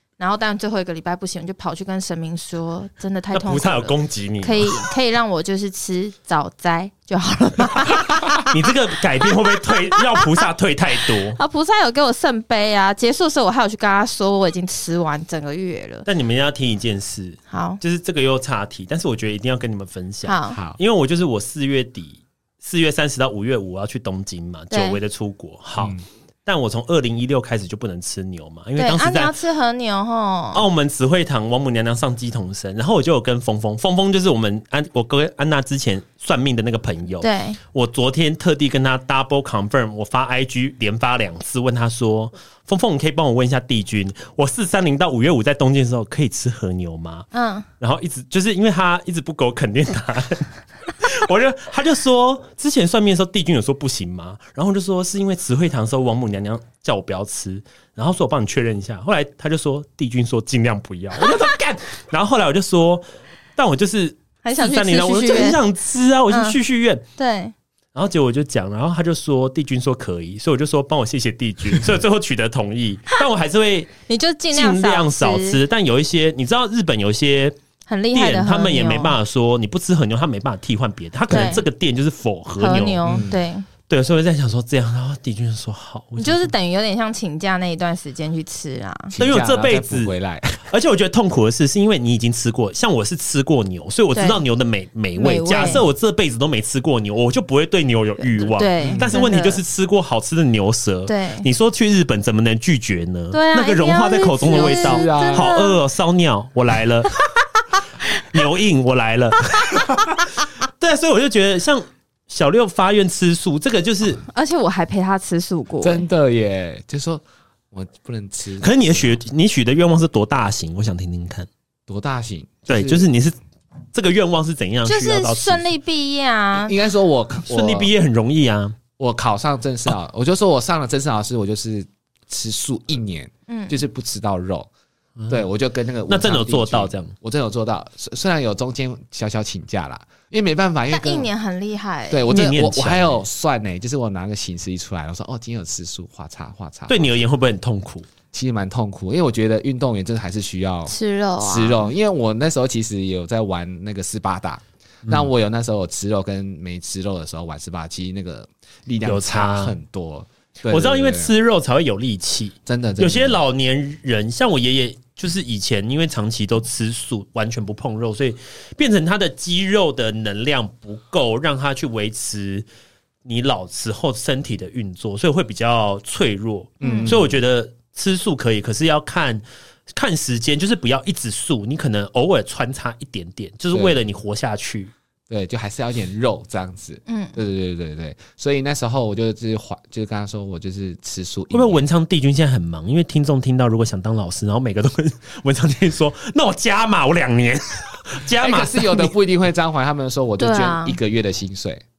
然后但最后一个礼拜不行，我就跑去跟神明说，真的太那痛菩苦萨有了。攻击你吗？可以可以让我就是吃早斋就好了吗？ 你这个改变会不会退让菩萨退太多？啊，菩萨有给我圣杯啊！结束的时候我还有去跟他说我已经吃完整个月了。但你们要听一件事，好，就是这个又岔题，但是我觉得一定要跟你们分享，好，好，因为我就是我四月底，四月三十到五月五我要去东京嘛，久对违的出国。好，嗯但我从二零一六开始就不能吃牛嘛，因为对当啊，时你在哦要吃和牛吼，澳门慈惠堂王母娘娘上鸡童生，然后我就有跟峰峰，峰峰就是我们安我跟安娜之前算命的那个朋友，对，我昨天特地跟他 double confirm，我发 IG 连发两次，问他说：“峰峰，你可以帮我问一下帝君，我四三零到五月五在东京的时候可以吃和牛吗嗯，？”然后一直就是因为他一直不给我肯定答案， 我就他就说之前算命的时候帝君有说不行吗？然后我就说是因为慈惠堂的时候王母娘娘叫我不要吃，然后说我帮你确认一下。后来他就说帝君说尽量不要，我就说干。然后后来我就说，但我就是。很想去430吃我旭就很月，想吃啊！我嗯去续续愿，对，然后结果我就讲，然后他就说帝君说可以，所以我就说帮我谢谢帝 君，所以最后取得同意。但我还是会你就尽量尽量少吃，吃，但有一些你知道日本有一些很厉害的店，和他们也没牛办法说你不吃和牛，他没办法替换别的，他可能对这个店就是否和和牛。牛嗯，对对，所以我在想说这样，然后帝君就说好，我你就是等于有点像请假那一段时间去吃啊啦。但因为我这辈子请假然后再补回来，而且我觉得痛苦的是，是因为你已经吃过，像我是吃过牛，所以我知道对牛的美美味。美味假设我这辈子都没吃过牛，我就不会对牛有欲望。对但是真问题的就是吃过好吃的牛舌，对你说去日本怎么能拒绝呢？对啊，那个融化在口中的味道一定，要去吃是啊好饿哦，烧尿，我来 了，牛印，我来了。对，所以我就觉得像小六发愿吃素，这个就是，而且我还陪他吃素过，真的耶，就说我不能吃。可是你的许你许的愿望是多大型？我想听听看。多大型？对，就是你是这个愿望是怎样？就需要是到吃顺利毕业啊，应该说我顺利毕业，业很容易啊。我考上正式老，我就说我上了正式老师，我就是吃素一年，嗯，就是不吃到肉。对，我就跟那个嗯那真的有文昌帝做到君这样？我真的有做到，虽虽然有中间小小请假啦，因为没办法，因为但跟一年很厉害，对我你真你的很我我强还欸有算呢、就是我拿个形式一出来，我说哦，今天有吃素，画叉画叉，对，你而言会不会很痛苦？其实蛮痛苦，因为我觉得运动员真的还是需要吃肉啊，吃肉，因为我那时候其实也有在玩那个斯巴达。那我有那时候有吃肉跟没吃肉的时候玩斯巴达，其实那个力量有差差很多。对我知道，对因为对吃肉才会有力气。真的真的有些老年人，像我爷爷，就是以前因为长期都吃素，完全不碰肉，所以变成他的肌肉的能量不够，让他去维持你老时候身体的运作，所以会比较脆弱。嗯，所以我觉得吃素可以，可是要看。看时间，就是不要一直素，你可能偶尔穿插一点点，就是对为了你活下去。对，就还是要一点肉这样子。嗯，对对对对对，所以那时候我就就是怀，就是跟他说我就是吃素会一年，不会文昌帝君现在很忙？因为听众听到如果想当老师，然后每个都跟 文昌帝君说：“那我加码，我两年 加哎码。可是有的不一定会张怀，他们说哎我就对啊捐一个月的薪水，